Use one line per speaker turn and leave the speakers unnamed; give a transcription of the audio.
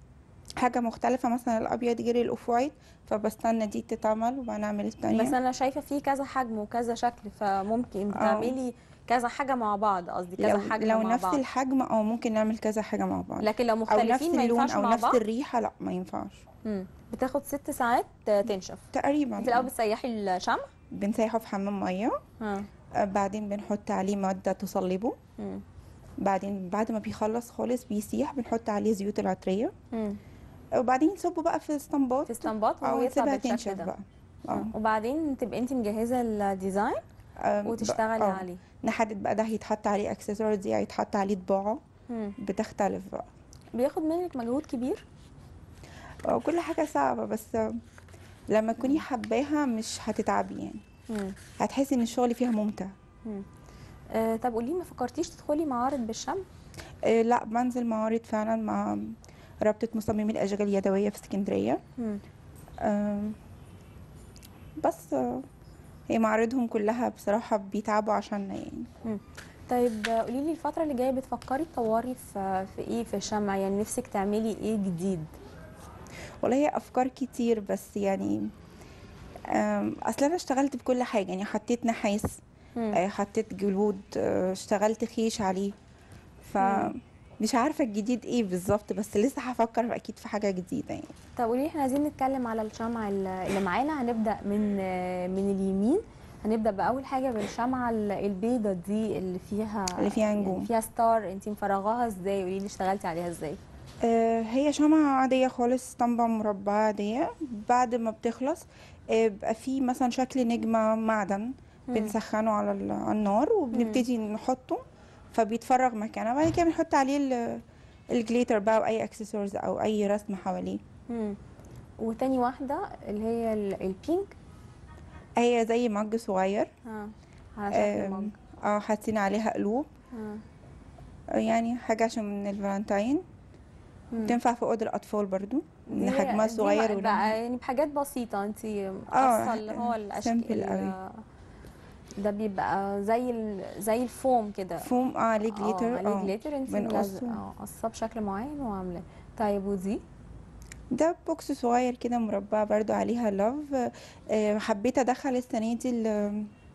حاجة مختلفة مثلا الأبيض غير الأوف وايت فبستنى دي تتعمل وبنعمل التانية.
بس أنا شايفة في كذا حجم وكذا شكل فممكن بتعملي كذا حاجة مع بعض قصدي كذا حاجة
لو
مع
نفس
بعض.
الحجم أو ممكن نعمل كذا حاجة مع بعض.
لكن لو
أو نفس
مختلفين ما ينفعش مع
نفس
بعض.
الريحة لأ ما ينفعش.
مم. بتاخد ست ساعات آه، تنشف.
تقريبا.
انت الأول بتسيحي الشمع؟
بنسيحه في حمام مية.
ها.
آه، بعدين بنحط عليه مادة تصلبه
مم.
بعدين بعد ما بيخلص خالص بيسيح بنحط عليه زيوت العطرية.
مم.
وبعدين نصبه بقى في اسطمبات.
في اسطمبات ويطلع
نسيبها
بالشكل ده.
بقى.
آه.
آه.
وبعدين تبقي انت مجهزة الديزاين. وتشتغلي
آه.
عليه
نحدد بقى ده هيتحط عليه اكسسوارز دي هيتحط عليه
طباعة.
بتختلف بقى
بياخد منك مجهود كبير
آه، كل حاجة صعبة بس آه، لما تكوني حباها مش هتتعبي يعني
مم.
هتحسي إن الشغل فيها ممتع
مم. آه طب قولي ما فكرتيش تدخلي معارض بالشمع
آه، لا بنزل معارض فعلا مع رابطة مصممي الاشغال اليدويه في
اسكندرية.
آم، بس آه، معارضهم كلها بصراحة بيتعبوا عشان يعني.
طيب قولي لي الفترة اللي جاية بتفكري تطوري في في إيه في الشمع يعني نفسك تعملي إيه جديد؟
والله هي أفكار كتير بس يعني أصل أنا اشتغلت بكل حاجة يعني حطيت نحاس
مم.
آه، حطيت جلود آه، اشتغلت خيش عليه. ف مش عارفة الجديد إيه بالظبط بس لسه هفكر أكيد في حاجة جديدة يعني.
طب قولي لي إحنا عايزين نتكلم على الشمع ال- اللي معانا. هنبدأ من من اليمين. هنبدأ بأول حاجة بالشمعة ال- البيضة دي اللي فيها
اللي فيها نجوم.
فيها ستار انتي مفرغاها إزاي؟ قولي لي اشتغلتي عليها إزاي؟
آه، هي شمعة عادية خالص اسطمبة مربعة عادية. بعد ما بتخلص آه، بيبقى في مثلا شكل نجمة معدن بنسخنه على النار وبنبتدي نحطه. فبيتفرغ مكانه. بعد كده بنحط عليه ال- الجليتر بقى وأي اكسسوارز أو أي رسم حواليه.
وتاني واحدة اللي هي ال- البينك
هي زي مج صغير.
آه. على شكل مج
آه حاطين عليها قلوب.
آه.
يعني حاجة عشان من الفالنتاين. تنفع في أوضة الأطفال برضو
دي-
حجمها صغير
بقى- يعني بحاجات بسيطة. انت آه، اللي هو
الأشكال.
ده بيبقى زي. زي الفوم كده
فوم آه عليه
آه
جليتر
عليه جليتر انت
بنقصه.
ملزق- آه قصاه بشكل معين وعاملاه طيب ودي
ده بوكس صغير كده مربع برضو عليها لاف آه، حبيت أدخل السنة دي ال-